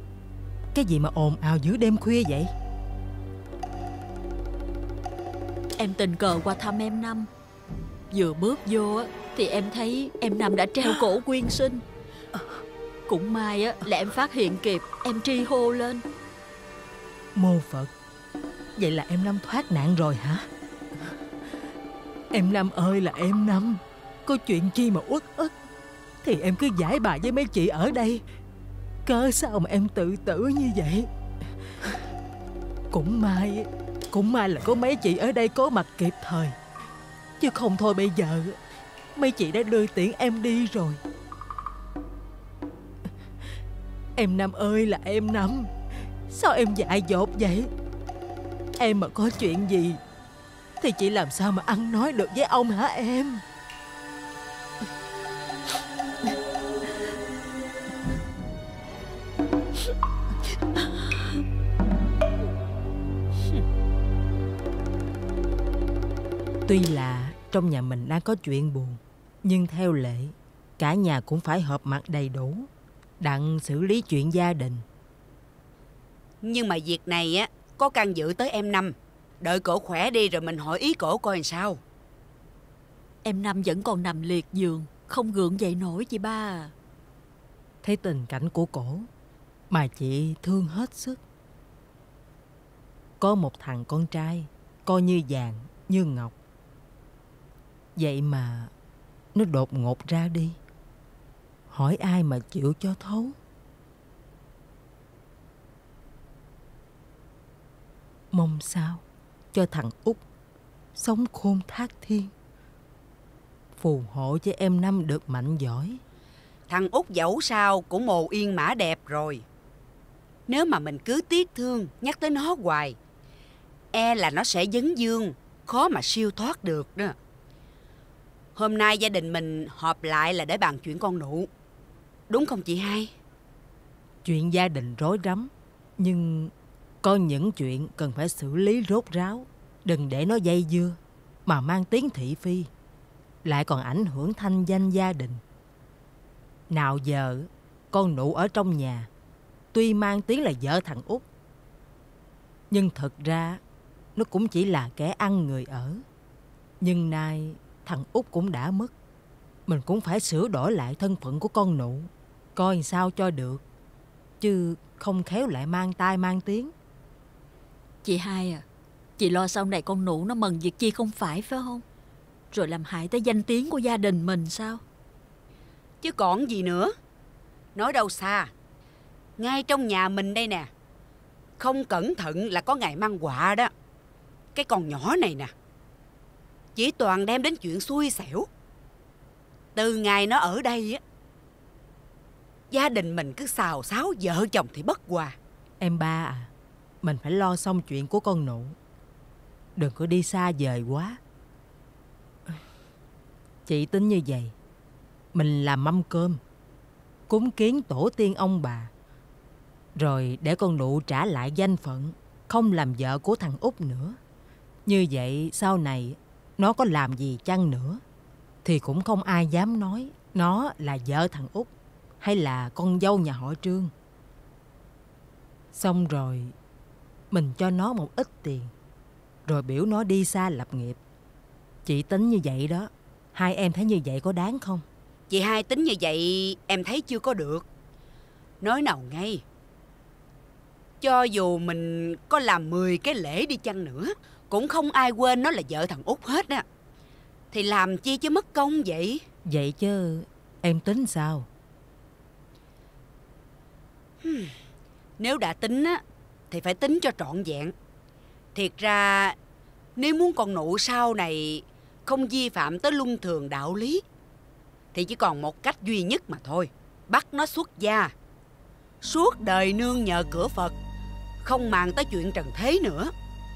Cái gì mà ồn ào giữa đêm khuya vậy? Em tình cờ qua thăm em Năm. Vừa bước vô á, thì em thấy em Năm đã treo cổ quyên sinh. Cũng may á, là em phát hiện kịp Em tri hô lên. Mô Phật Vậy là em Năm thoát nạn rồi hả? Em Năm ơi là em Năm Có chuyện chi mà uất ức? Thì em cứ giải bài với mấy chị ở đây. Cớ sao mà em tự tử như vậy? Cũng may Cũng may là có mấy chị ở đây có mặt kịp thời. Chứ không thôi bây giờ Mấy chị đã đưa tiễn em đi rồi. Em Năm ơi là em Năm Sao em dại dột vậy? Em mà có chuyện gì Thì chị làm sao mà ăn nói được với ông hả em? Tuy là trong nhà mình đang có chuyện buồn nhưng theo lệ Cả nhà cũng phải họp mặt đầy đủ Đặng xử lý chuyện gia đình. Nhưng mà việc này á Có căn dự tới em Năm. Đợi cổ khỏe đi rồi mình hỏi ý cổ coi làm sao. Em Năm vẫn còn nằm liệt giường Không gượng dậy nổi chị ba. À. Thấy tình cảnh của cổ Mà chị thương hết sức. Có một thằng con trai Coi như vàng như ngọc. Vậy mà nó đột ngột ra đi. Hỏi ai mà chịu cho thấu. Mong sao Cho thằng út Sống khôn thác thiên. Phù hộ cho em Năm được mạnh giỏi. Thằng út dẫu sao cũng mồ yên mã đẹp rồi. Nếu mà mình cứ tiếc thương, Nhắc tới nó hoài E là nó sẽ dấn dương, Khó mà siêu thoát được đó. Hôm nay gia đình mình họp lại là để bàn chuyện con nụ. Đúng không chị hai? Chuyện gia đình rối rắm, Nhưng có những chuyện cần phải xử lý rốt ráo. Đừng để nó dây dưa, Mà mang tiếng thị phi, Lại còn ảnh hưởng thanh danh gia đình. Nào giờ, con nụ ở trong nhà, Tuy mang tiếng là vợ thằng út, Nhưng thật ra Nó cũng chỉ là kẻ ăn người ở. Nhưng nay thằng út cũng đã mất. Mình cũng phải sửa đổi lại thân phận của con nụ Coi sao cho được Chứ không khéo lại mang tai mang tiếng. Chị hai à Chị lo sau này con nụ nó mần việc chi không phải phải không? Rồi làm hại tới danh tiếng của gia đình mình sao? Chứ còn gì nữa. Nói đâu xa. Ngay trong nhà mình đây nè Không cẩn thận là có ngày mang họa đó. Cái con nhỏ này nè chỉ toàn đem đến chuyện xui xẻo. Từ ngày nó ở đây á, Gia đình mình cứ xào xáo, vợ chồng thì bất hòa. Em ba à Mình phải lo xong chuyện của con nụ Đừng có đi xa vời quá. Chị tính như vậy, Mình làm mâm cơm, Cúng kiến tổ tiên ông bà, Rồi để con nụ trả lại danh phận, Không làm vợ của thằng út nữa. Như vậy sau này nó có làm gì chăng nữa Thì cũng không ai dám nói Nó là vợ thằng út Hay là con dâu nhà họ trương. Xong rồi, Mình cho nó một ít tiền, Rồi biểu nó đi xa lập nghiệp. Chị tính như vậy đó. Hai em thấy như vậy có đáng không? Chị hai tính như vậy, em thấy chưa có được. Nói nào ngay. Cho dù mình có làm 10 cái lễ đi chăng nữa cũng không ai quên nó là vợ thằng út hết á. Thì làm chi chứ mất công vậy? Vậy chứ em tính sao? Nếu đã tính á Thì phải tính cho trọn vẹn. Thiệt ra Nếu muốn con nụ sau này Không vi phạm tới luân thường đạo lý Thì chỉ còn một cách duy nhất mà thôi Bắt nó xuất gia. Suốt đời nương nhờ cửa Phật Không màng tới chuyện trần thế nữa